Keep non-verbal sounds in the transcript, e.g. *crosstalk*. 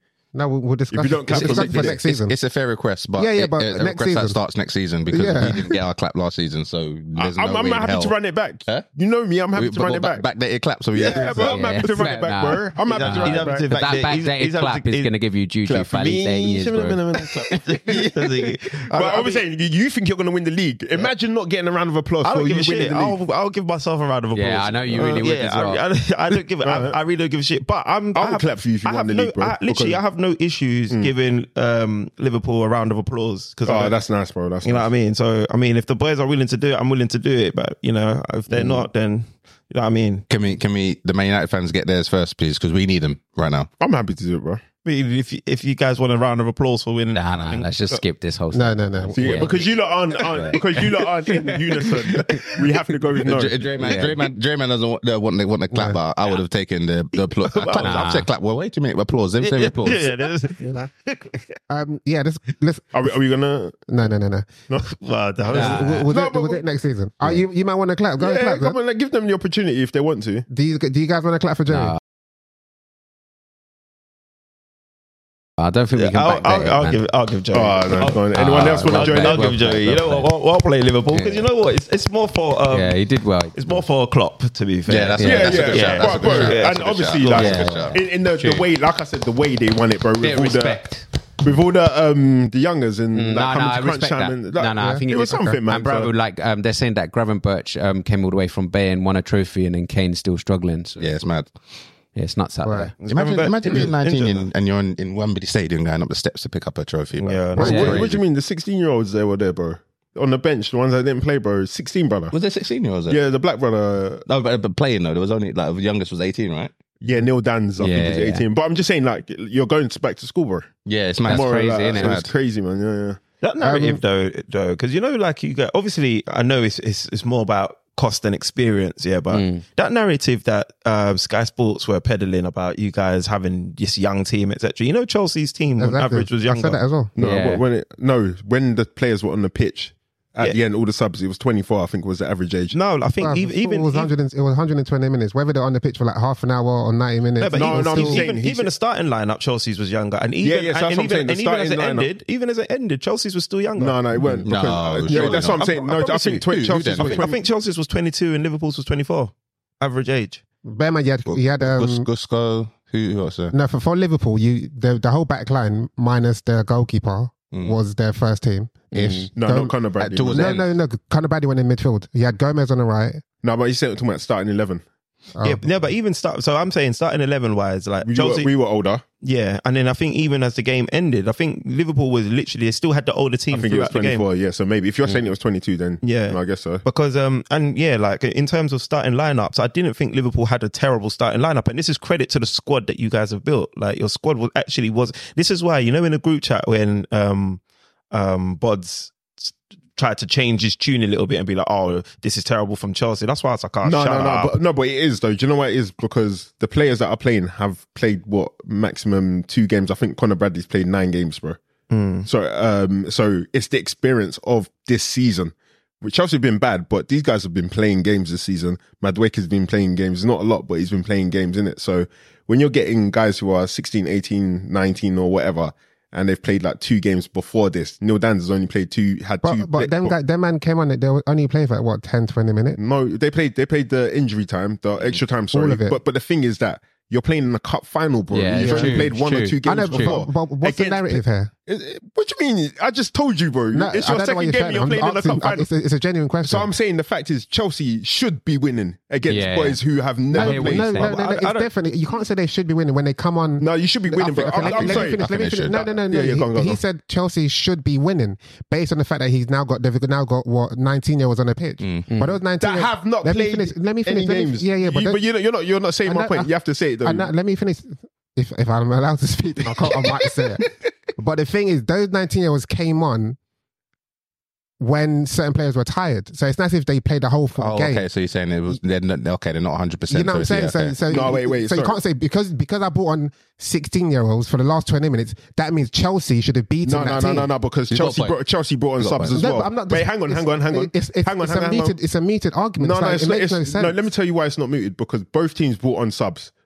No, we'll, we'll discuss. If you don't clap it's for discuss me, for next season. it's a fair request, but Yeah, yeah, it- but it's a next request that season. starts next season because Yeah. we didn't get our clap last season. So there's I'm, no I'm way in happy hell. to run it back. Huh? You know me, I'm happy We- to run it back. back, backdated clap. So we yeah, bro, I'm happy to run it back, nah. bro. I'm happy to run it back. to But that Backdate- he's- backdated clap is going to give you juju Clap for for at least eight years, bro. But I was saying, you- you think you're going to win the league? Imagine not getting a round of applause I for don't you give a winning shit. the league. I'll, I'll give myself a round of applause. Yeah, I know you really uh, would yeah, as well. I, I, I don't give. it- I, *laughs* I really don't give a shit. But I'm. I I will have, clap for you if you I won have the league, bro, literally, I have no issues giving um, Liverpool a round of applause because Oh, that's nice, bro. That's you know what I mean. So I mean, if the boys are willing to do it, I'm willing to do it. But you know, if Mm. they're not, then you know what I mean. Can we, can we, the Man United fans get theirs first, please? Because we need them right now. I'm happy to do it, bro. I If you- if you guys want a round of applause for winning, Nah, nah, let's just skip this whole thing. No, no, no. Yeah. because you lot aren't, aren't because you lot aren't in unison. *laughs* We have to go with no. Dre- Dre man, Dre man, Dre man doesn't want the, want the, want the clap, but I would have taken the, the *laughs* applause. I clapped- Nah. I've said clap. Well, wait a minute. Applause. Let me say applause. Yeah, there's- Um, yeah, this, let's. Are we, are we gonna? No, no, no, no. No. well, that was- Nah. We'll, we'll, No, do, but- we'll do it next season. Oh, you, you might want to clap. Go and yeah, clap. come man. on, like, give them the opportunity if they want to. Do you, do you guys want to clap for Jerry? I don't think we can I'll, backdate I'll, it, I'll man. give I'll give Joey. Oh, no, I'll, go on. Anyone Ah, else want to join? I'll give Joey. played, You know what? I'll, I'll play Liverpool because you know what? It's, it's more for um, Yeah, he did well. it's more for Klopp to be fair. Yeah, that's, Yeah, a, that's a good yeah, shout. Bro, bro, That's and a obviously, shout. like That's Yeah. in, in the, the way, like I said, the way they won it, bro. With Bit of all the with all the um the youngers and No, like no, coming I to crunch respect time that. and like, no, no, I think it it, was something, man. And bro, like um, they're saying that Gravenberch um, came all the way from Bayern, won a trophy, and then Kane's still struggling. So yeah, Yeah, it's mad. It's nuts out Right. there. Imagine, Gravenberch imagine being 19 injured. and, and you're in, in Wembley Stadium going up the steps to pick up a trophy. bro. Yeah, Bro, Yeah. what, what do you mean? The 16 year olds there were there, bro. On the bench, the ones that didn't play, bro. 16, brother. Was there 16 year olds there? Yeah, the black brother. No, but, but playing though, there was only like the youngest was 18, right? Yeah, Neil Danns, I Yeah, think, is yeah. 18. But I'm just saying, like, you're going back to school, bro. Yeah, it's mad. That's crazy, like, innit? It's crazy, man. Yeah, yeah. That narrative, um, though, though, because you know, like you get obviously, I know it's it's, it's more about cost and experience, yeah, but Mm. that narrative that um, Sky Sports were peddling about you guys having this young team, etc. You know, Chelsea's team on Exactly. average was younger. I said that younger. as well. No, Yeah. when it, no, when the players were on the pitch, at Yeah. the end, all the subs, it was 24, I think was the average age. No, I think Well, even it was 100 and, it was 120 minutes. Whether they're on the pitch for like half an hour or 90 minutes. No, but No, even, no, I'm even, even, the starting lineup, Chelsea's was younger, and even Yeah, yeah, so that's and, what I'm even, saying, the and even as it starting lineup- ended, even as it ended, Chelsea's was still younger. No, no, it weren't. No, Because, yeah, surely that's not. what I'm saying. I- I No, I promise think you. 20, Who- Chelsea's who was then? I think Chelsea's was 22 and Liverpool's was 24 average age. Bear in mind, he had, he had um, Gus- Gusto, who, who else? there? no for, for Liverpool. You the the whole back line minus the goalkeeper Mm. was their first team ish. No, Go- not Conor Bradley. towards no, no, no. Conor Bradley went in midfield. He had Gomez on the right. No, but you said talking about starting 11. Oh. Yeah, no, but even start. So I'm saying starting eleven wise, like We, Chelsea, were, we were older. yeah, and then I think even as the game ended, I think Liverpool was literally they still had the older team I think it was throughout the game. 24. Yeah, so maybe if you're saying it was 22, then Yeah. I guess so. Because um and yeah, like in terms of starting lineups, I didn't think Liverpool had a terrible starting lineup, and this is credit to the squad that you guys have built. Like your squad was actually was. This is why you know in a group chat when um um Bods tried to change his tune a little bit and be like, "Oh, this is terrible from Chelsea." That's why I was like, "Oh, no, no, no, up." but, no, but it is though. Do you know what it is? Because the players that are playing have played what maximum two games. I think Conor Bradley's played nine games, bro. So, um, so it's the experience of this season. Which Chelsea have been bad, but these guys have been playing games this season. Madueke has been playing games, not a lot, but he's been playing games in it. So when you're getting guys who are 16, 18, 19 or whatever, and they've played like two games before this, Neil Danns has only played two, had two. But, but them, guy, them man came on it. They were only playing for like, what 10, 20 minutes. No, they played. They played the injury time, the extra time. Sorry, All of it. but but the thing is that you're playing in the cup final, bro. Yeah, You've it's only true, played it's one or true. two I games know, before. but, but what's the narrative here? It- it- What do you mean? I just told you, bro. No, it's your don't know why second game. You're I'm playing in the asking- cup final. It's a, it's a genuine question. So I'm saying the fact is Chelsea should be winning against Yeah, boys who have never hear what played. no, no, no, no, I- I it's definitely. You can't say they should be winning when they come on. No, you should be winning, but Okay, I'm, let, I'm let sorry. me finish. Let me finish. No, no, no, no. Yeah, yeah, he, go on, go on, he said Chelsea should be winning based on the fact that he's now got they've now got what 19 year olds on the pitch. Mm. But those 19 That have not let played me finish. Let me finish. any let me- games. yeah, yeah, but, you, those- but you're not, you're not saying my point. You have to say it though. Let me finish. If if I'm allowed to speak, I, can't, I might say it. *laughs* But the thing is, those 19 year olds came on when certain players were tired. So it's nice if they played the whole full Oh, game. okay. So you're saying it was they're not, okay? They're not 100. You know what I'm saying? So, so No, wait, wait, So you can't say because because I brought on 16 year olds for the last 20 minutes. That means Chelsea should have beaten No, that no, no, team. no, no, because He's got a Chelsea brought, Chelsea brought on He's got a subs as No, well. but I'm not. Wait, hang on, hang on, hang on. It's, it's, hang on, it's hang a on, hang on. muted. It's a muted argument. No, It's no, like- it's it makes it's, no no. Let me tell you why it's not muted because both teams brought on subs.